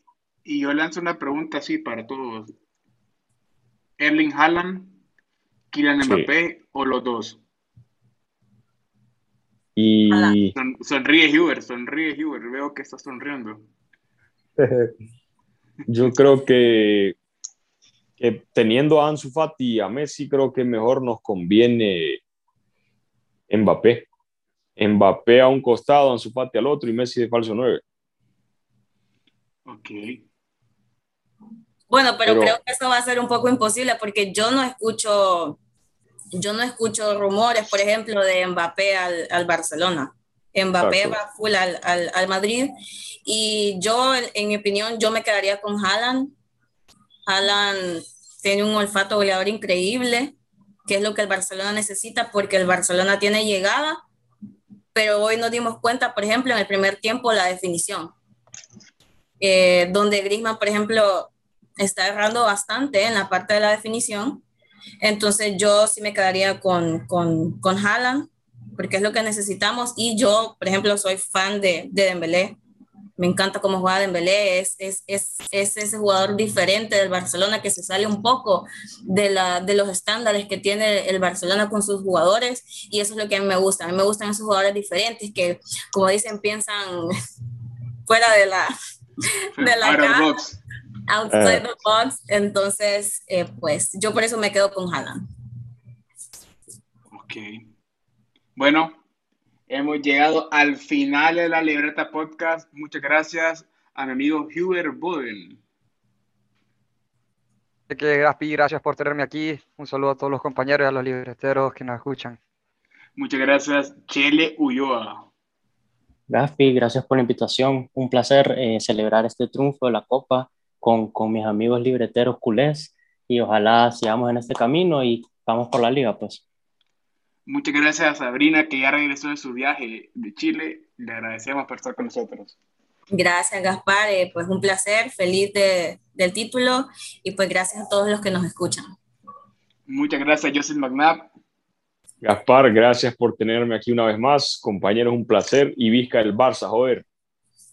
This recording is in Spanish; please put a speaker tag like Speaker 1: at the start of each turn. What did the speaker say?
Speaker 1: Y yo lanzo una pregunta así para todos. Erling Haaland, Kylian Mbappé sí. o los dos.
Speaker 2: Y
Speaker 1: Son, sonríe Hubert, sonríe Hubert, veo que está sonriendo.
Speaker 2: yo creo que, que teniendo a Ansu Fati y a Messi, creo que mejor nos conviene Mbappé. Mbappé a un costado, Ansu Fati al otro y Messi de falso 9.
Speaker 1: Ok.
Speaker 3: Bueno, pero, pero, creo que eso va a ser un poco imposible porque yo no escucho, yo no escucho rumores, por ejemplo, de Mbappé al, al Barcelona. Mbappé Exacto. va full al, al, al, Madrid y yo, en mi opinión, yo me quedaría con Haaland. Haaland tiene un olfato goleador increíble, que es lo que el Barcelona necesita porque el Barcelona tiene llegada pero hoy nos dimos cuenta, por ejemplo, en el primer tiempo, la definición, eh, donde Grisman, por ejemplo, está errando bastante en la parte de la definición. Entonces yo sí me quedaría con, con, con Haaland, porque es lo que necesitamos. Y yo, por ejemplo, soy fan de, de Dembélé me encanta cómo juega Dembélé, es, es, es, es, ese jugador diferente del Barcelona que se sale un poco de, la, de los estándares que tiene el Barcelona con sus jugadores y eso es lo que a mí me gusta. A mí me gustan esos jugadores diferentes que, como dicen, piensan fuera de la, de la
Speaker 1: box.
Speaker 3: outside uh. the box. Entonces, eh, pues yo por eso me quedo con Haaland.
Speaker 1: Ok. Bueno, Hemos llegado al final de la libreta podcast. Muchas gracias a mi amigo Hubert Boden.
Speaker 4: Que Gaspi, gracias por tenerme aquí. Un saludo a todos los compañeros y a los libreteros que nos escuchan.
Speaker 1: Muchas gracias, Chele Ulloa.
Speaker 5: Gaspi, gracias por la invitación. Un placer eh, celebrar este triunfo de la Copa con, con mis amigos libreteros culés y ojalá sigamos en este camino y vamos por la liga, pues.
Speaker 1: Muchas gracias a Sabrina, que ya regresó de su viaje de Chile. Le agradecemos por estar con nosotros.
Speaker 3: Gracias, Gaspar. Eh, pues un placer, feliz de, del título y pues gracias a todos los que nos escuchan.
Speaker 1: Muchas gracias, Joseph McNabb.
Speaker 2: Gaspar, gracias por tenerme aquí una vez más. Compañeros, un placer. Y Vizca el Barça, joder.